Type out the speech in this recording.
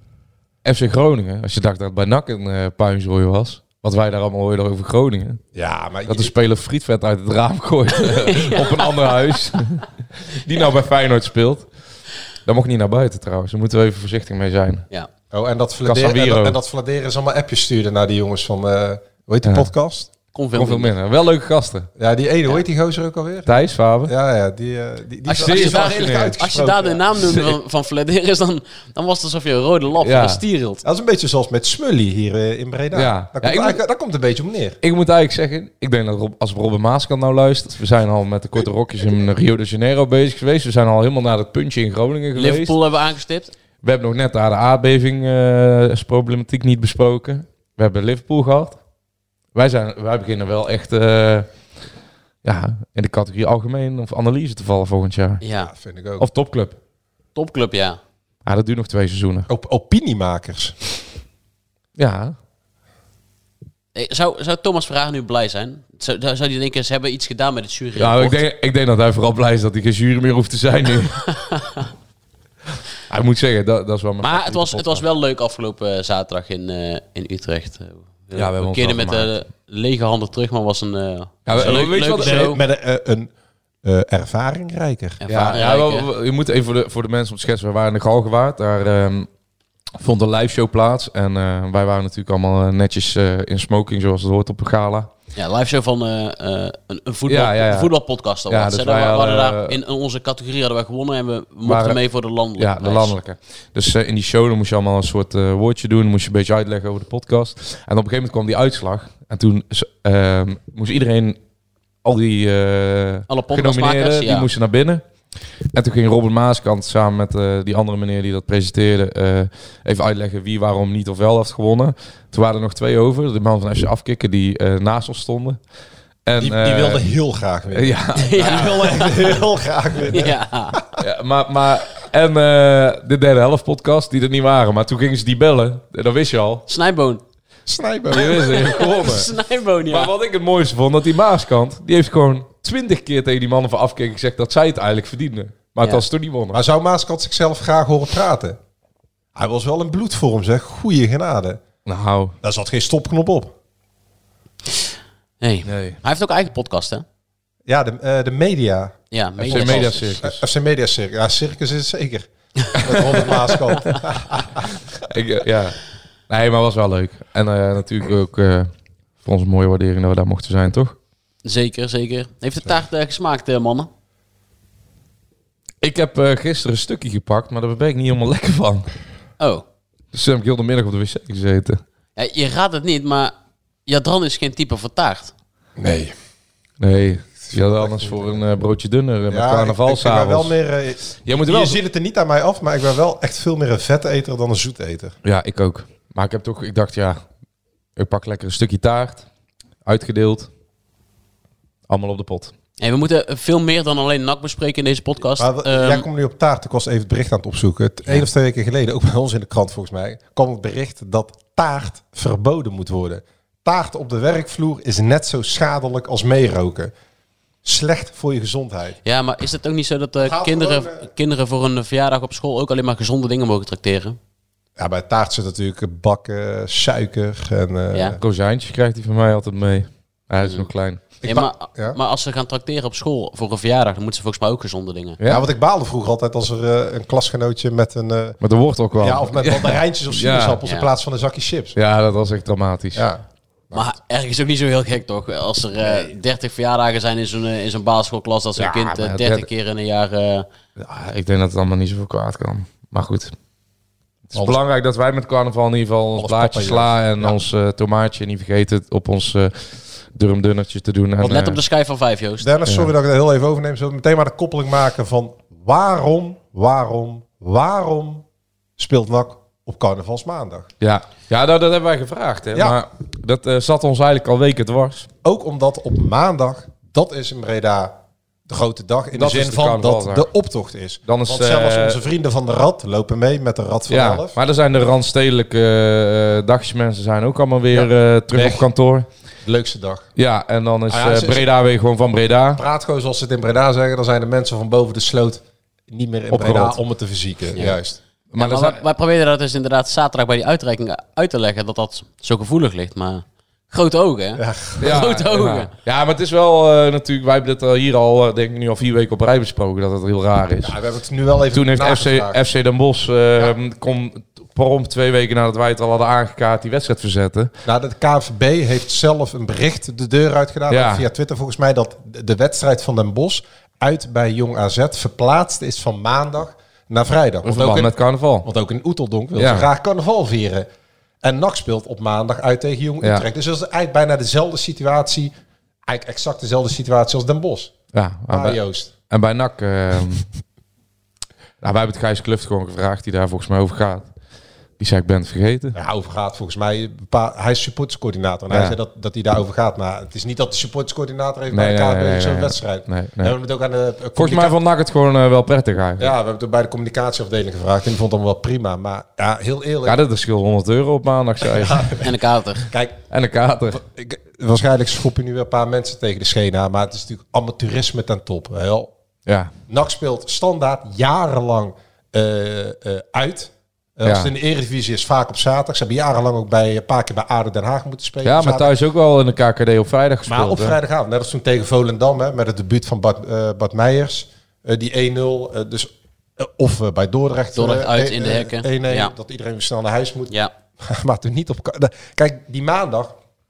FC Groningen, als je dacht dat het bij NAC een eh puinzooi was, wat wij daar allemaal hoorden over Groningen, Ja, maar dat de speler frietvet uit het raam gooit eh, op een ander huis, die nou bij Feyenoord speelt. Daar mocht niet naar buiten trouwens, daar moeten we even voorzichtig mee zijn. ja. oh, en, dat fladeren, en, Casemiro. dat, en dat fladeren is allemaal appjes sturen naar die jongens van... eh hoe heet die Ja. podcast? Kon veel Kom veel minder. minder. Wel leuke gasten. Ja, die ene, hoe heet die gozer ook alweer? Thijs, Faber. Ja, ja, die... eh, die, die Als je, die- als je Zeer daar, fascinerend. als je daar de ja. naam noemde van, van Flederis, dan, dan was het alsof je een rode lap Ja. van een stier hield. Dat is een beetje zoals met Smully hier eh, in Breda. Ja. Ja, Daar, komt ik moet- eigenlijk- daar komt het een beetje om neer. Ik moet eigenlijk zeggen, ik denk dat Rob, als Robin Maaskant nou luistert, we zijn al met de korte rokjes in Rio de Janeiro bezig geweest. We zijn al helemaal naar dat puntje in Groningen geweest. Liverpool hebben we aangestipt. We hebben nog net daar de aardbeving eh, problematiek niet besproken. We hebben Liverpool gehad. Wij, zijn, wij beginnen wel echt eh, ja, in de categorie algemeen of analyse te vallen volgend jaar. Ja, Ja, vind ik ook. Of topclub. topclub, ja. Ah, dat duurt nog twee seizoenen. Op, opiniemakers. Ja, Hey, Eh, Zou, zou Thomas Vraag nu blij zijn? Zou, zou die denken, ze hebben iets gedaan met het jury? ja Nou, ik, denk, ik denk dat hij vooral blij is dat hij geen jury meer hoeft te zijn nu. hij moet zeggen, dat, dat is wel mijn Maar het favoriete was, het was podcast. wel leuk afgelopen zaterdag in, eh, in Utrecht. Eh, We, hebben we ons keerden wel met de lege handen terug, maar was een, eh Ja, was we- een weet je leuk, leuke wat- show. Met een, eh, een eh, ervaringrijker. Ja, ja Ervaringrijke. wel- wel- je moet even voor de, voor de mensen ontschetsen. We waren in de Galgenwaard. Daar ehm, vond een live show plaats. En eh, wij waren natuurlijk allemaal eh, netjes eh, in smoking, zoals het hoort op een gala. Ja, live show van eh, eh, een, een, voetbal, Ja, ja, ja. een voetbalpodcast. al Ja, was, dus hè. Daar wij wa- hadden, waren daar, eh, in onze categorie hadden wij gewonnen en we mochten waren- mee voor de landelijke Ja, de prijs. landelijke. Dus eh, in die show dan moest je allemaal een soort eh, woordje doen. Moest je een beetje uitleggen over de podcast. En op een gegeven moment kwam die uitslag. En toen z- ehm, moest iedereen, al die eh Alle podcastmakers, genomineerden, die ja. moesten naar binnen. En toen ging Robert Maaskant samen met eh, die andere meneer die dat presenteerde... eh, even uitleggen wie waarom niet of wel heeft gewonnen. Toen waren er nog twee over. De man van FC Afkikken die eh, naast ons stonden. En, Die, die eh, wilde heel graag winnen. ja, Die wilde echt heel graag winnen. Ja, Ja, maar, maar, en eh, de derde helft podcast, die er niet waren. Maar toen gingen ze die bellen. En dat wist je al. snijboon. Snijboom. Je wist het, je hebt gewonnen. Snijboon, ja. Maar wat ik het mooiste vond, dat die Maaskant... die heeft gewoon twintig keer tegen die mannen van afkeer gezegd... dat zij het eigenlijk verdienden. Maar het Ja. was toen niet wonnen. Maar zou Maaskant zichzelf graag horen praten? Hij was wel een bloedvorm, zeg. Goeie genade. Nou, Daar zat geen stopknop op. Nee. nee. Hij heeft ook eigen podcast, hè? Ja, de, eh, de media. Ja, FC Media Circus. Eh, FC Media Circus. Ja, Circus is het zeker. Met Robert Maaskant. Ik, eh, ja. Nee, maar was wel leuk. En eh, natuurlijk ook eh, voor ons een mooie waardering dat we daar mochten zijn, toch? Zeker, zeker. Heeft de taart eh, gesmaakt, eh, mannen? Ik heb eh, gisteren een stukje gepakt, maar daar ben ik niet helemaal lekker van. Oh. Dus toen heb ik heel de middag op de wc gezeten. Ja, je raadt het niet, maar Jadran is geen type van taart. Nee. Nee, je had anders voor een eh, broodje dunner eh, met Ja, ik- ik, ben wel carnavalsavonds. meer... eh, Jij moet er wel... je ziet het er niet aan mij af, maar ik ben wel echt veel meer een veteter dan een zoeteter. Ja, ik ook. Maar ik heb toch, ik dacht ja, ik pak lekker een stukje taart, uitgedeeld, allemaal op de pot. Hey, we moeten veel meer dan alleen NAC bespreken in deze podcast. Maar w- Ehm, jij komt nu op taart. Ik was even het bericht aan het opzoeken. Het één of twee weken geleden, ook bij ons in de krant volgens mij, kwam het bericht dat taart verboden moet worden. Taart op de werkvloer is net zo schadelijk als meeroken. Slecht voor je gezondheid. Ja, maar is het ook niet zo dat eh, Gaat kinderen, gewoon, eh, kinderen voor een verjaardag op school ook alleen maar gezonde dingen mogen tracteren? Ja, bij taart zit natuurlijk bakken, suiker en... eh, Ja. Kozijntje krijgt hij van mij altijd mee. Hij is nog klein. Nee, maar, ja. maar als ze gaan tracteren op school voor een verjaardag, dan moeten ze volgens mij ook gezonde dingen. Ja, want ik baalde vroeger altijd als er eh, een klasgenootje met een... eh, Maar er wordt ook wel. ja, of met mandarijntjes of Ja. sinaasappels Ja. in plaats van een zakje chips. Ja, dat was echt dramatisch. Ja. Maar ergens ook niet zo heel gek toch? Als er eh 30 verjaardagen zijn in zo'n, eh, in zo'n basisschoolklas, dat zo'n Ja, kind maar eh, 30 dertig- keer in een jaar. eh, Ja, ik denk dat het allemaal niet zoveel kwaad kan. Maar goed. Het is Alles- belangrijk dat wij met carnaval in ieder geval ons Alles blaadje papa sla en ons eh, tomaatje niet vergeten op ons eh durmdunnertje te doen. wat en, net eh, op de schijf van vijf, Joost. Dennis, sorry dat ik dat heel even overneem. Zullen we meteen maar de koppeling maken van waarom, waarom, waarom speelt NAC op carnavalsmaandag? Ja, ja dat, dat hebben wij gevraagd. Hè? Ja. Maar dat eh, zat ons eigenlijk al weken dwars. Ook omdat op maandag, dat is in Breda de grote dag. In Dat de is zin de van dat carnavalsdag. de optocht is. Dan is, Want zelfs eh, onze vrienden van de Rad lopen mee met de Rad van Ja, 11. maar er zijn de randstedelijke eh, dagjesmensen zijn ook allemaal weer eh, terug Weg. op kantoor. De leukste dag. Ja, en dan is Ah ja, eh, ze- Breda weer gewoon van Breda. Praat gewoon zoals ze het in Breda zeggen. Dan zijn de mensen van boven de sloot niet meer in Opgerold. Breda om het te verzieken. Juist. Maar, Maar er wij, zijn- wij proberen dat dus inderdaad zaterdag bij die uitreiking eh, uit te leggen dat dat zo gevoelig ligt. Maar grote ogen, hè? ja, grote ogen. Ja. Ja, maar het is wel eh, natuurlijk, wij hebben dit al hier al, eh, denk ik nu al vier weken op rij besproken, dat het heel raar is. Ja, we hebben het nu wel even Toen heeft FC, nagevraagd. FC Den Bosch, eh, kon- prompt twee weken nadat wij het al hadden aangekaart, die wedstrijd verzetten. Nou, de KNVB heeft zelf een bericht de deur uitgedaan Ja. via Twitter volgens mij dat de wedstrijd van Den Bosch uit bij Jong AZ verplaatst is van maandag naar vrijdag. In Want ook verband in, met carnaval. want ook in Oeteldonk wil Ja. ze graag carnaval vieren. En NAC speelt op maandag uit tegen Jong Ja. Utrecht. Dus dat is eigenlijk bijna dezelfde situatie, eigenlijk exact dezelfde situatie als Den Bosch. Ja, maar Ah, bij- Joost. en bij NAC... ehm, nou, wij hebben het Gijs Kluft gewoon gevraagd, die daar volgens mij over gaat. Die zei, ik ben het vergeten. Ja, over gaat volgens mij. bepaal- Hij is supporterscoördinator. En Ja. hij zei dat, dat hij daarover gaat. Maar het is niet dat de supporterscoördinator heeft Nee, bij nee, elkaar nee, nee, zo'n nee. wedstrijd. Nee, nee. We hebben het ook aan de eh, Volgens mij communica- vond NAC het gewoon eh, wel prettig eigenlijk. Ja, we hebben het ook bij de communicatieafdeling gevraagd. En die vond het allemaal wel prima. Maar ja, heel eerlijk. Ja, dat is schil 100 euro op maandag, zei je. En een kater. Kijk, En een kater. ik, waarschijnlijk schop je nu weer een paar mensen tegen de scheen aan. Maar het is natuurlijk amateurisme ten top. Wel, Ja, NAC speelt standaard jarenlang eh, eh, uit. Eh, Ja. Als het in de Eredivisie is, vaak op zaterdag. Ze hebben jarenlang ook bij, eh, een paar keer bij ADO Den Haag moeten spelen. ja op maar zaterdag. thuis ook wel in de KKD op vrijdag gespeeld. Maar op hè? vrijdagavond, net als toen tegen Volendam, hè, met het debuut van Bart, eh, Bart Meijers, eh, die 1-0. eh, dus, eh, of eh, bij Dordrecht. Dordrecht eh, uit eh, in de eh, hekken. 1-1, Ja. dat iedereen weer snel naar huis moet. Ja. maar toen niet op... ka- Kijk, die maandag